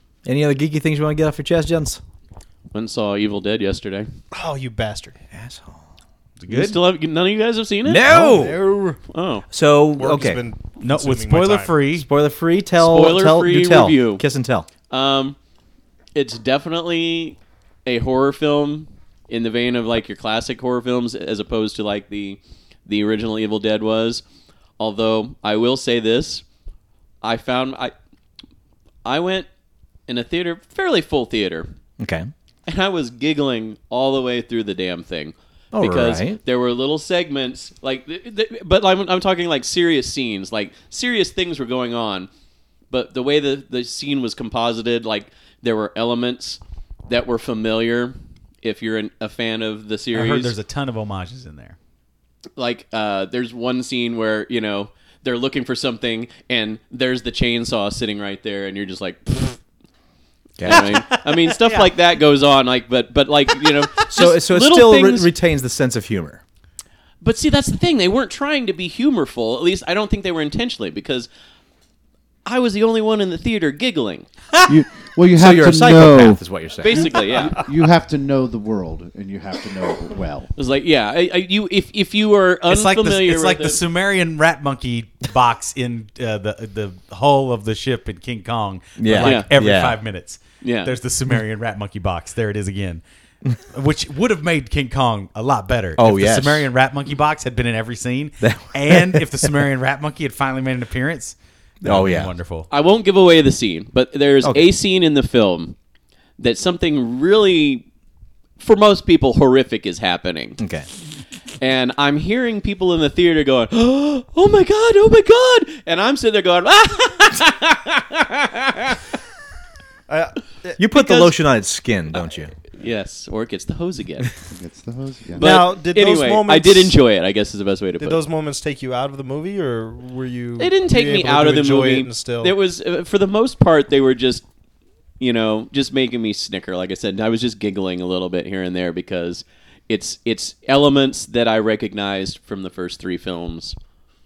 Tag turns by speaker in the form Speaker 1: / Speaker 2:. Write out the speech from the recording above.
Speaker 1: Any other geeky things you want to get off your chest, gents?
Speaker 2: Went and saw Evil Dead yesterday.
Speaker 3: Oh, you bastard!
Speaker 1: Asshole.
Speaker 4: Is it
Speaker 2: You
Speaker 4: good?
Speaker 2: still have, none of you guys have seen it?
Speaker 1: No.
Speaker 2: Oh.
Speaker 1: So
Speaker 3: Work has
Speaker 1: okay.
Speaker 3: been
Speaker 4: No, with
Speaker 3: consuming my
Speaker 4: spoiler
Speaker 3: time.
Speaker 4: free.
Speaker 1: Spoiler free. Tell.
Speaker 2: Spoiler
Speaker 1: tell,
Speaker 2: free
Speaker 1: do tell.
Speaker 2: review.
Speaker 1: Kiss and tell.
Speaker 2: Um, it's definitely a horror film in the vein of like your classic horror films, as opposed to like the the original Evil Dead was. Although I will say this, I found I I went in a theater, fairly full theater,
Speaker 1: Okay.
Speaker 2: and I was giggling all the way through the damn thing
Speaker 1: All
Speaker 2: because
Speaker 1: right.
Speaker 2: there were little segments like, th- th- but I'm, I'm talking like serious scenes, like serious things were going on, but the way the the scene was composited, like there were elements that were familiar. If you're an, a fan of the
Speaker 4: I
Speaker 2: series,
Speaker 4: heard there's a ton of homages in there.
Speaker 2: like uh, there's one scene where you know they're looking for something and there's the chainsaw sitting right there and you're just like "Pfft." You know what I, mean? I mean stuff like that goes on like but but like you know
Speaker 1: So
Speaker 2: just
Speaker 1: so it
Speaker 2: little
Speaker 1: still re-
Speaker 2: things,
Speaker 1: retains the sense of humor.
Speaker 2: but see that's the thing they weren't trying to be humorful at least I don't think they were intentionally because I was the only one in the theater giggling
Speaker 5: You, well, you
Speaker 1: So
Speaker 5: have
Speaker 1: you're a
Speaker 5: to know.
Speaker 1: psychopath, is what you're saying.
Speaker 2: basically yeah it
Speaker 5: You have to know the world, and you have to know it well.
Speaker 2: was like yeah I, I, you if if you were unfamiliar
Speaker 4: It's like the, it's
Speaker 2: with
Speaker 4: like the
Speaker 2: it-
Speaker 4: Sumerian rat monkey box in uh, the the hull of the ship in King Kong. but,
Speaker 1: Yeah.
Speaker 4: like
Speaker 2: Yeah.
Speaker 4: every
Speaker 1: Yeah.
Speaker 4: five minutes.
Speaker 2: Yeah.
Speaker 4: there's the Sumerian rat monkey box. There it is again, which would have made King Kong a lot better.
Speaker 1: Oh,
Speaker 4: if
Speaker 1: yes.
Speaker 4: the Sumerian rat monkey box had been in every scene,
Speaker 1: That-
Speaker 4: and if the Sumerian rat monkey had finally made an appearance. that
Speaker 1: Oh,
Speaker 4: would be
Speaker 1: yeah.
Speaker 4: wonderful.
Speaker 2: I won't give away the scene, but there's
Speaker 1: Okay.
Speaker 2: a scene in the film that something really, for most people, horrific is happening.
Speaker 1: Okay.
Speaker 2: And I'm hearing people in the theater going, oh my God, oh my God. And I'm sitting there going, ah!
Speaker 1: You put the
Speaker 2: Because-
Speaker 1: lotion on its skin, don't you?
Speaker 2: Yes, or it gets the hose again.
Speaker 5: It's the hose again.
Speaker 2: But
Speaker 3: Now, did those
Speaker 2: anyway, I
Speaker 3: moments-
Speaker 2: did enjoy it, I guess is the best way to put
Speaker 3: Did
Speaker 2: it.
Speaker 3: those moments take you out of the movie, or were you?
Speaker 2: they didn't take
Speaker 3: were you
Speaker 2: me
Speaker 3: able
Speaker 2: out
Speaker 3: to
Speaker 2: of the
Speaker 3: enjoy
Speaker 2: movie.
Speaker 3: It and still,
Speaker 2: There was, uh, for the most part, they were just, you know, just making me snicker. Like I said, and I was just giggling a little bit here and there because it's it's elements that I recognized from the first three films.